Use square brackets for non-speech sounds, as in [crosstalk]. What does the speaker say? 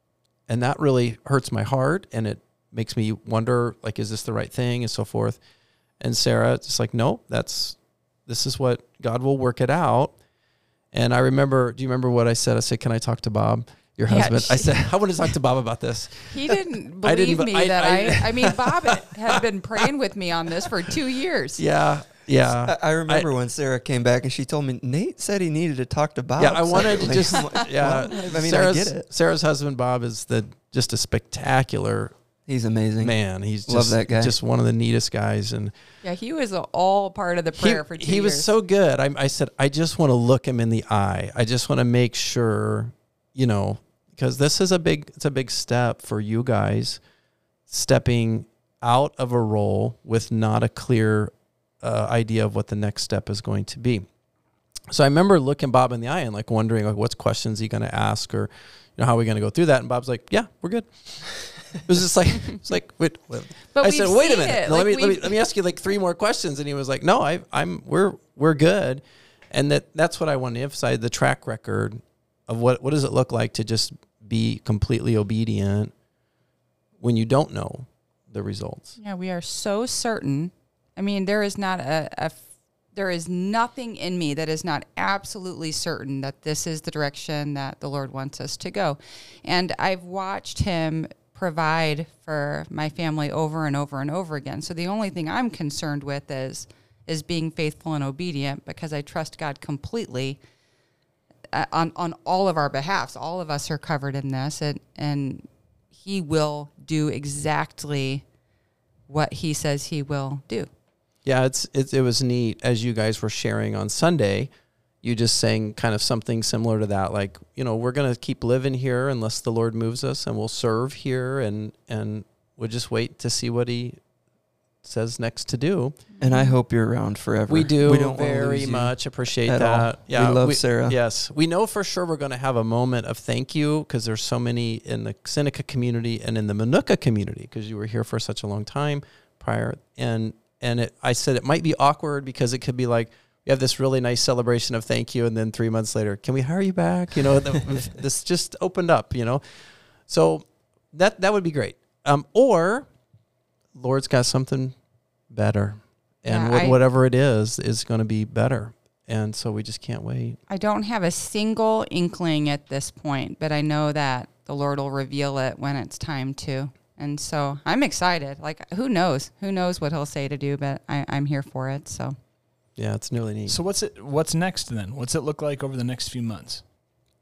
And that really hurts my heart and it makes me wonder like is this the right thing and so forth. And sarah just like no that's this is what god will work it out. And i remember do you remember what i said? I said can i talk to bob your Yeah, husband i said i want to talk to bob about this [laughs] He didn't I believe didn't, me I- that I- I, I. mean, Bob had been praying with me on this for two years. yeah yeah I, I remember when Sarah came back and she told me Nate said he needed to talk to Bob. yeah i wanted to just [laughs] I'm yeah well, I mean, sarah's, I get it. sarah's husband bob is the just a spectacular He's amazing. man he's Love just that guy. just one of the neatest guys and Yeah, he was all part of the prayer for two he years. was so good. I, I said, I just want to look him in the eye. I just want to make sure, you know, because this is a big, it's a big step for you guys, stepping out of a role with not a clear uh, idea of what the next step is going to be. So I remember looking Bob in the eye and like wondering, like, what's questions he going to ask, or you know, how are we going to go through that? And Bob's like, yeah, we're good. It was just like, it's like, wait, wait. [laughs] I said, wait a minute. No, let me let me let me ask you like three more questions. And he was like, no, I, I'm we're we're good. And that that's what I want to emphasize: the track record of what what does it look like to just be completely obedient when you don't know the results. Yeah, we are so certain. I mean, there is not a, a there is nothing in me that is not absolutely certain that this is the direction that the Lord wants us to go. And I've watched him provide for my family over and over and over again. So the only thing I'm concerned with is is being faithful and obedient because I trust God completely uh, on on all of our behalfs. All of us are covered in this, and and He will do exactly what He says He will do. Yeah, it's, it's it was neat as you guys were sharing on Sunday. You just saying kind of something similar to that, like you know we're gonna keep living here unless the Lord moves us, and we'll serve here, and and we'll just wait to see what He says next to do. And I hope you're around forever. We do We don't very much appreciate that. all. that. We love Sarah. Yes, we know for sure we're going to have a moment of thank you because there's so many in the Seneca community and in the Minooka community because you were here for such a long time prior. And and it, I said it might be awkward because it could be like we have this really nice celebration of thank you, and then three months later, can we hire you back? You know, the, [laughs] this just opened up. You know, so that that would be great. Um, or Lord's got something better, and Yeah, what, I- whatever it is is going to be better. And so we just can't wait. I don't have a single inkling at this point, but I know that the Lord will reveal it when it's time to. And so I'm excited. Like, who knows? Who knows what He'll say to do? But I, I'm here for it. So Yeah, it's really neat. So what's it? What's next then? What's it look like over the next few months?